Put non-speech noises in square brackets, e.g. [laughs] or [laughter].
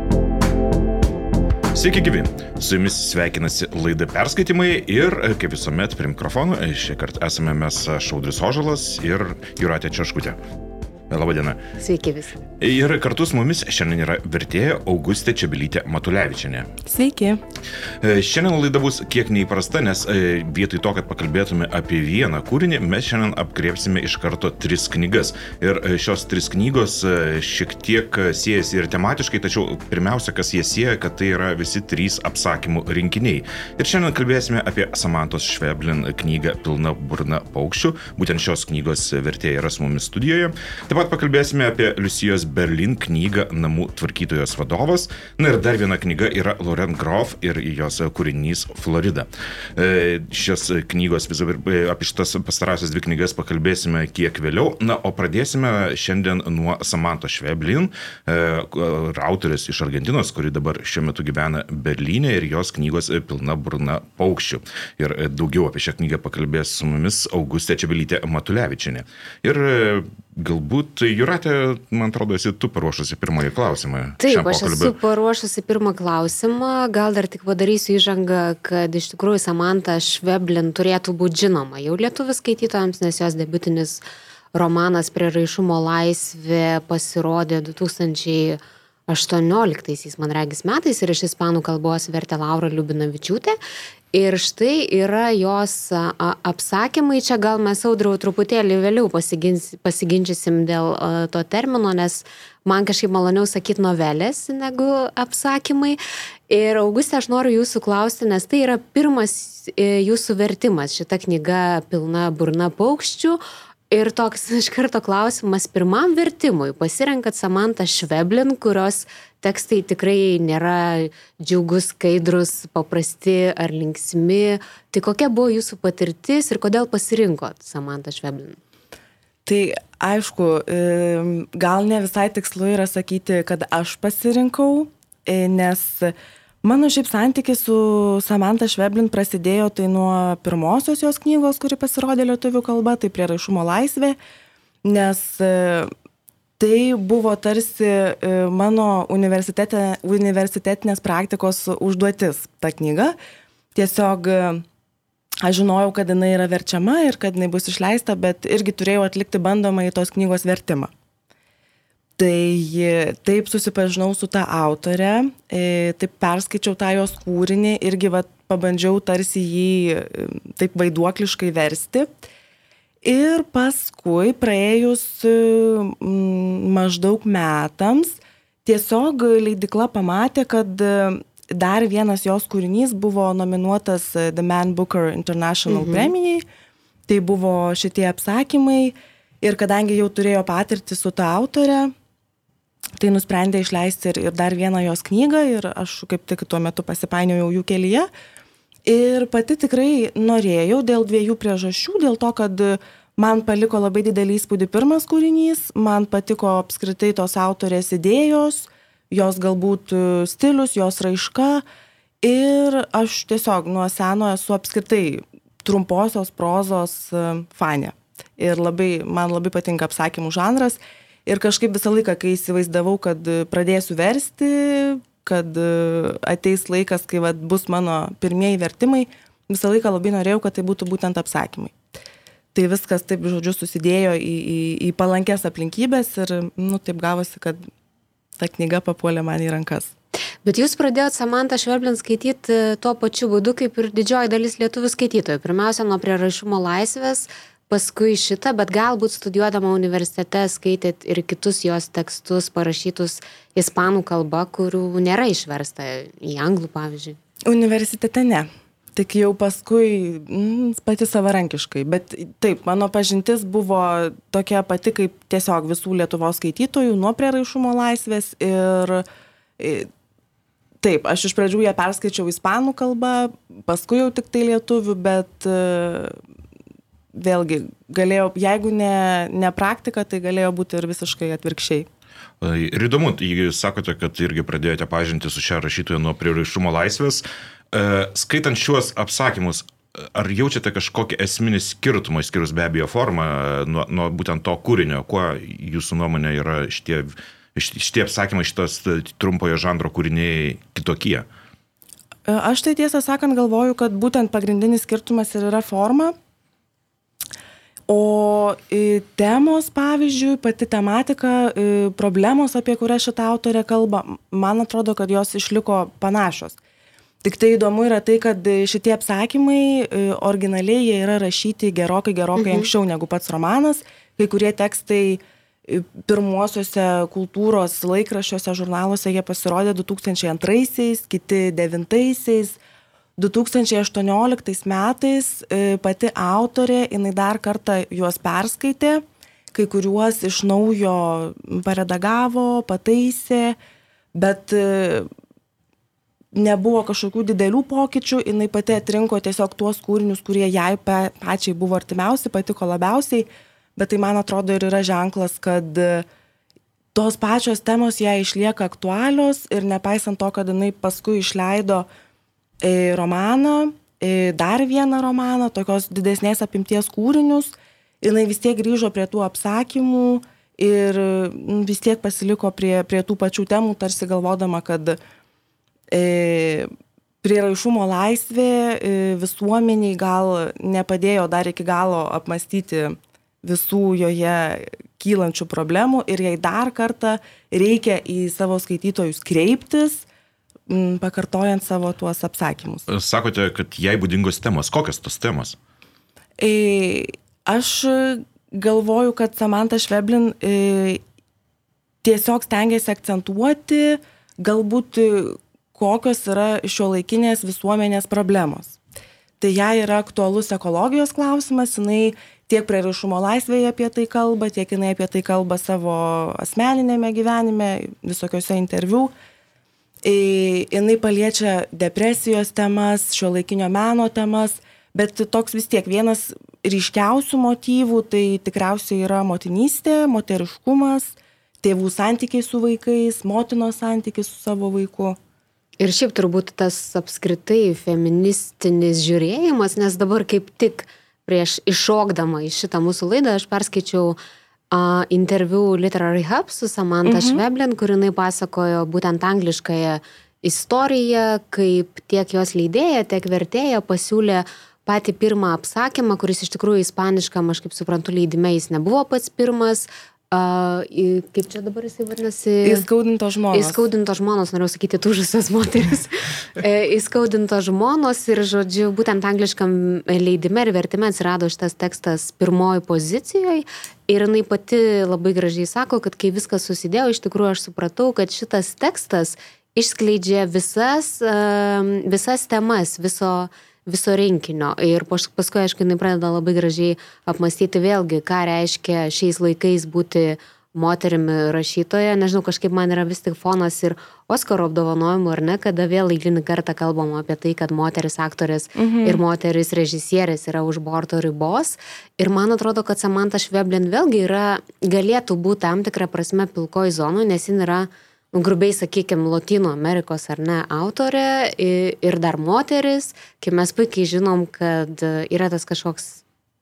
Sveiki gyvi, su jumis sveikinasi laida perskaitimai ir kaip visuomet prie mikrofonų šį kartą esame mes Šaudris Ožalas ir Juratė Češkutė. Labadiena. Sveiki visi. Ir kartu su mumis šiandien yra vertėja Augustė Čiabilytė Matulevičianė. Sveiki. E, šiandien laida bus kiek neįprasta, nes e, vietoj to, kad pakalbėtume apie vieną kūrinį, mes šiandien apkriepsime iš karto tris knygas. Ir e, šios tris knygos šiek tiek siejasi ir tematiškai, tačiau pirmiausia, kas jie sieja, kad tai yra visi trys apsakymų rinkiniai. Ir šiandien kalbėsime apie Samantos Šveblin knygą Pilna burna paukščių. Būtent šios knygos vertėja yra su mumis studijoje. Taip pat pakalbėsime apie Liusijos Berlin knygą Namų tvarkytojos vadovas. Na ir dar viena knyga yra Lauren Groff ir jos kūrinys Florida. E, šios knygos, visą, apie šitas pastarąsias dvi knygas pakalbėsime kiek vėliau. Na, o pradėsime šiandien nuo Samanto Šveblin, e, autorės iš Argentinos, kuri dabar šiuo metu gyvena Berlyne ir jos knygos Pilna burna paukščių. Ir daugiau apie šią knygą pakalbės su mumis Augustė Čiabylytė Matulevičinė. Ir Galbūt, Juratė, man atrodo, esi tu paruošusi pirmąjį klausimą. Taip, aš esu paruošusi pirmą klausimą. Gal dar tik padarysiu įžangą, kad iš tikrųjų Samantha Šveblin turėtų būti žinoma jau lietuvių skaitytojams, nes jos debutinis romanas Prieraišumo laisvė pasirodė 2000. 18 man regis metais ir iš ispanų kalbos vertė Laura Liubinavičiūtė Ir štai yra jos apsakymai, čia gal mes audriau truputėlį vėliau pasiginčysim dėl to termino, nes man kažkaip maloniau sakyti novelės negu apsakymai. Ir Augustė, aš noriu jūsų klausti, nes tai yra pirmas e, jūsų vertimas, šita knyga pilna burna paukščių, Ir toks iš karto klausimas pirmam vertimui. Pasirenkat Samantą Šveblin, kurios tekstai tikrai nėra džiugus, skaidrus, paprasti ar linksmi. Tai kokia buvo jūsų patirtis ir kodėl pasirinkot Samantą Šveblin? Tai aišku, gal ne visai tikslu yra sakyti, kad aš pasirinkau, e, nes Mano šiaip santykis su Samantha Šveblin prasidėjo tai nuo pirmosios jos knygos, kuri pasirodė lietuvių kalba, tai prieraišumo laisvė, nes e, tai buvo tarsi e, mano universitete, universitetinės praktikos užduotis ta knyga. Tiesiog e, aš žinojau, kad jinai yra verčiama ir kad jinai bus išleista, bet irgi turėjau atlikti bandomąjį tos knygos vertimą. Tai taip susipažinau su tą autorę, e, taip perskaičiau tą jos kūrinį, irgi va, pabandžiau tarsi jį e, taip vaiduokliškai versti. Ir paskui praėjus e, maždaug metams, tiesiog leidikla pamatė, kad dar vienas jos kūrinys buvo nominuotas The Man Booker International mhm. premijai. Tai buvo šitie apsakymai. Ir kadangi jau turėjo patirtį su tą autorę, tai nusprendė išleisti ir, ir dar vieną jos knygą ir aš kaip tik tuo metu pasipainiojau jų kelyje. Ir pati tikrai norėjau dėl dviejų priežasčių. Dėl to, kad man paliko labai didelį įspūdį pirmas kūrinys, man patiko apskritai tos autorės idėjos, jos galbūt stilius, jos raiška. Ir aš tiesiog nuo seno esu apskritai trumposios prozos e, fane. Ir labai, man labai patinka apsakymų žanras. Ir kažkaip visą laiką, kai įsivaizdavau, kad pradėsiu versti, kad ateis laikas, kai vat, bus mano pirmieji vertimai, visą laiką labai norėjau, kad tai būtų būtent apsakymai. Tai viskas taip, žodžiu, susidėjo į, į, į palankės aplinkybės ir, nu, taip gavosi, kad ta knyga papuolė man į rankas. Bet jūs pradėjot Samantą Šverblin skaityti tuo pačiu būdu, kaip ir didžioji dalis lietuvių skaitytojų. Pirmiausia, nuo prieraišumo laisvės, paskui šitą, bet galbūt studijuodama universitete skaitėt ir kitus jos tekstus parašytus ispanų kalba, kurių nėra išversta į anglų, pavyzdžiui. Universitete ne. Tik jau paskui mm, pati savarankiškai. Bet taip, mano pažintis buvo tokia pati kaip tiesiog visų Lietuvos skaitytojų nuo prieraišumo laisvės. Ir taip, aš iš pradžių ją perskaičiau ispanų kalbą, paskui jau tik tai lietuvių, bet vėlgi galėjo, jeigu ne, ne praktika, tai galėjo būti ir visiškai atvirkščiai. Ir įdomu, jūs sakote, kad irgi pradėjote pažinti su šia rašytoja nuo prieraišumo laisvės. E, skaitant šiuos apsakymus, ar jaučiate kažkokį esminį skirtumą, skirus be abejo formą, nuo, nuo būtent to kūrinio, kuo jūsų nuomonė yra šitie, šitie apsakymai, šitos trumpojo žanro kūriniai kitokie? Aš tai tiesą sakant galvoju, kad būtent pagrindinis skirtumas ir yra forma. O temos, pavyzdžiui, pati tematika, problemos, apie kurias šitą autorę kalba, man atrodo, kad jos išliko panašios. Tik tai įdomu yra tai, kad šitie apsakymai originaliai jie yra rašyti gerokai, gerokai mhm. anksčiau negu pats romanas. Kai kurie tekstai pirmuosiuose kultūros laikraščiuose, žurnaluose jie pasirodė 2002-aisiais, kiti 2009-aisiais. 2018 metais e, pati autorė, jinai dar kartą juos perskaitė, kai kuriuos iš naujo paredagavo, pataisė, bet e, nebuvo kažkokių didelių pokyčių, jinai pati atrinko tiesiog tuos kūrinius, kurie jai pačiai buvo artimiausi, patiko labiausiai, bet tai man atrodo ir yra ženklas, kad tos pačios temos jai išlieka aktualios ir nepaisant to, kad jinai paskui išleido uh, romaną, dar vieną romaną, tokios didesnės apimties kūrinius, jinai vis tiek grįžo prie tų apsakymų ir vis tiek pasiliko prie, prie tų pačių temų, tarsi galvodama, kad e, prieraišumo laisvė e, visuomeniai gal nepadėjo dar iki galo apmastyti visų joje kylančių problemų ir jai dar kartą reikia į savo skaitytojus kreiptis pakartojant savo tuos apsakymus. Sakote, kad jai būdingos temos. Kokios tos temos? E, aš galvoju, kad Samantha Šveblin e, tiesiog stengiasi akcentuoti galbūt kokios yra šio laikinės visuomenės problemos. Tai jai yra aktualus ekologijos klausimas, jinai tiek prieraišumo laisvėje apie tai kalba, tiek jinai apie tai kalba savo asmeninėme gyvenime, visokiose interviu. E, jinai paliečia depresijos temas, šio laikinio meno temas, bet toks vis tiek vienas ryškiausių motyvų tai tikriausiai yra motinystė, moteriškumas, tėvų santykiai su vaikais, motinos santykiai su savo vaiku. Ir šiaip turbūt tas apskritai feministinis žiūrėjimas, nes dabar kaip tik prieš iššokdama į šitą mūsų laidą aš perskaičiau uh, a, interviu Literary Hub su Samantha mhm. Šveblin, kur jinai pasakojo būtent angliškąją istoriją, kaip tiek jos leidėja, tiek vertėja pasiūlė patį pirmą apsakymą, kuris iš tikrųjų ispaniškam, aš kaip suprantu, leidime jis nebuvo pats pirmas, Uh, kaip čia dabar jisai vadinasi? Įskaudintos žmonos. Įskaudintos žmonos, norėjau sakyti, tužusios moteris. [laughs] Įskaudintos žmonos ir, žodžiu, būtent angliškam leidime ir vertime atsirado šitas tekstas pirmoji pozicijoje ir jinai pati labai gražiai sako, kad kai viskas susidėjo, iš tikrųjų aš supratau, kad šitas tekstas išskleidžia visas, uh, visas temas, viso viso rinkinio. Ir paskui, aišku, jinai pradeda labai gražiai apmastyti vėlgi, ką reiškia šiais laikais būti moterimi rašytoja. Nežinau, kažkaip man yra vis tik fonas ir Oskaro apdovanojimų, ar ne, kada vėl eilinį kartą kalbama apie tai, kad moteris aktorės mhm. ir moteris režisierės yra už borto ribos. Ir man atrodo, kad Samantha Šveblin vėlgi yra, galėtų būti tam tikrą prasme pilkoji zona, nes jin yra grubiai sakykime, Latino Amerikos ar ne autorė ir dar moteris, kai mes puikiai žinom, kad yra tas kažkoks